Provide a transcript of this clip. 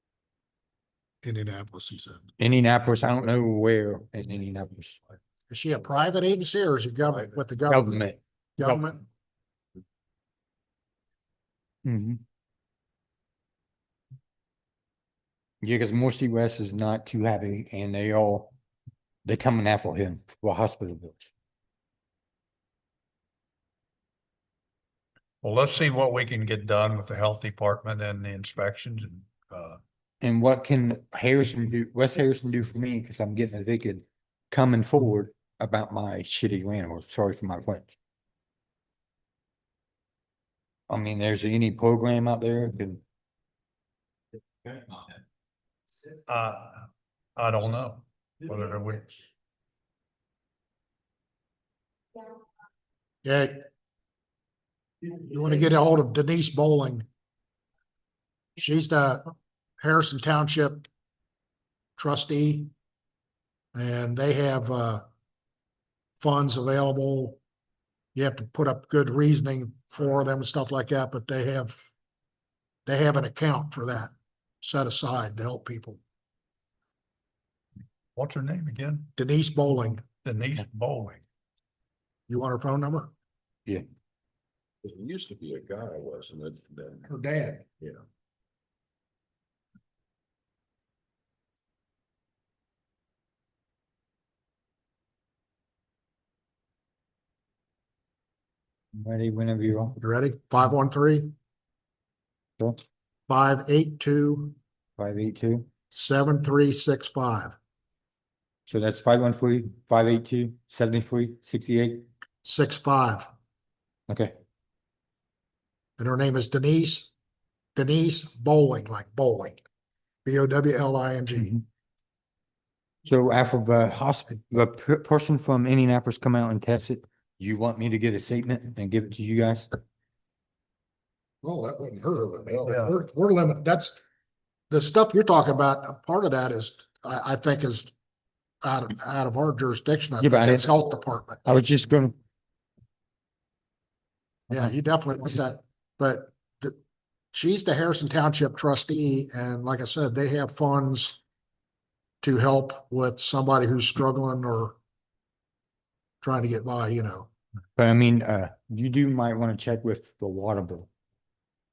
Indianapolis, he said. Indianapolis, I don't know where in Indianapolis, Is she a private agency or is it government, with the government? government. Government? Mm-hmm. Yeah, because Morrissey West is not too happy and they all, they coming after him for hospital bills. Well, let's see what we can get done with the health department and the inspections and, uh, And what can Harrison do, Wes Harrison do for me, because I'm getting evicted, coming forward about my shitty landlord, sorry for my French. I mean, there's any program out there, that I, I don't know. Whether we, Yeah, you want to get a hold of Denise Bowling. She's the Harrison Township trustee. And they have, uh, funds available. You have to put up good reasoning for them and stuff like that, but they have, they have an account for that set aside to help people. what's her name again? Denise Bowling, Denise Bowling. you want her phone number? It used to be a guy, wasn't it? Then, Her dad. yeah. ready whenever you are. You ready? Five one three, Sure. five eight two, Five eight two, seven three six five. so that's five one three, five eight two, seventy-three, sixty-eight, six five, okay. and her name is Denise, Denise Bowling, like bowling. B O W L I N G. Mhm. So after the hospital, the per- person from Indianapolis come out and test it, you want me to get a statement and give it to you guys? Well, Oh, that wasn't her limit. No. Yeah. We're, we're limit, that's, the stuff you're talking about, a part of that is, I, I think is out of, out of our jurisdiction. I Yeah, think but I that's didn't- health department. I was just gonna, Yeah, you definitely want that, but the, she's the Harrison Township trustee, and like I said, they have funds to help with somebody who's struggling or trying to get by, you know. but I mean, uh, you do might wanna check with the water bill.